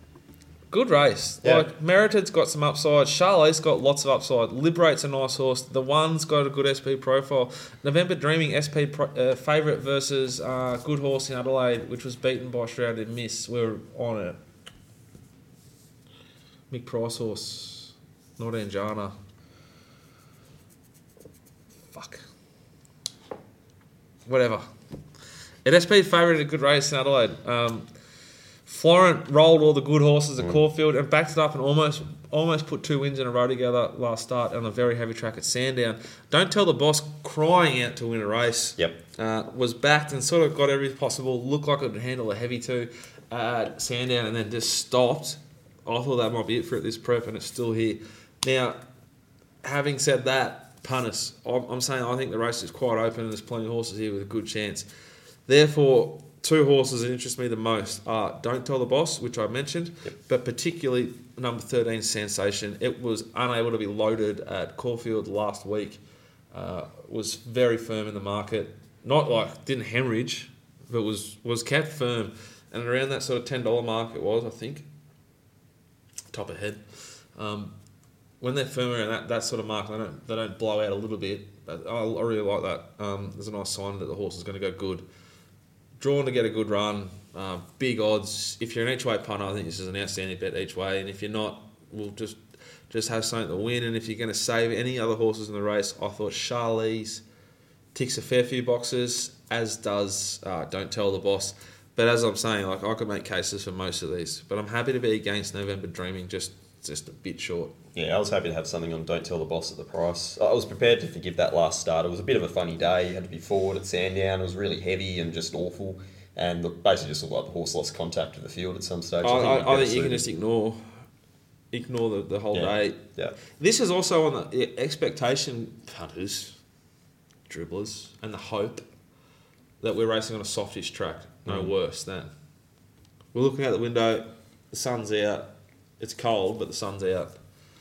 Good race. Yeah. Like Merited's got some upside. Charlotte's got lots of upside. Liberate's a nice horse. The one's got a good SP profile. November Dreaming SP pro, uh, favourite versus uh, Good Horse in Adelaide, which was beaten by Shrouded Miss. We're on it. Mick Price horse, not Anjana. Fuck. Whatever. It SP favourite a good race in Adelaide. Um, Florent rolled all the good horses at Caulfield and backed it up and almost almost put two wins in a row together last start on a very heavy track at Sandown. Don't tell the boss crying out to win a race. Yep. Uh, was backed and sort of got everything possible. Looked like it would handle a heavy two at Sandown and then just stopped. I thought that might be it for it this prep and it's still here. Now, having said that, punters, I'm, I'm saying I think the race is quite open and there's plenty of horses here with a good chance. Therefore, two horses that interest me the most are Don't Tell the Boss, which I mentioned, but particularly number 13, Sensation. It was unable to be loaded at Caulfield last week. Uh, was very firm in the market. Not like didn't hemorrhage, but was was kept firm. And around that sort of ten dollar mark it was, I think. Top of head. Um, when they're firm around that, that sort of mark, they don't they don't blow out a little bit. I, I really like that. Um, there's a nice sign that the horse is going to go good. Drawn to get a good run, uh, big odds. If you're an each way punter, I think this is an outstanding bet each way. And if you're not, we'll just just have something to win. And if you're going to save any other horses in the race, I thought Charlie's ticks a fair few boxes, as does uh, Don't Tell the Boss. But as I'm saying, like I could make cases for most of these, but I'm happy to be against November Dreaming, just just a bit short. Yeah, I was happy to have something on Don't Tell the Boss at the price. I was prepared to forgive that last start. It was a bit of a funny day. You had to be forward at Sandown. It was really heavy and just awful. And look, basically just looked like the horse lost contact with the field at some stage. I, I, we'd I think you can just ignore ignore the, the whole Yeah. day. Yeah. This is also on the the expectation punters, dribblers, and the hope that we're racing on a softish track. No Mm. worse than. We're looking out the window. The sun's out. It's cold, but the sun's out.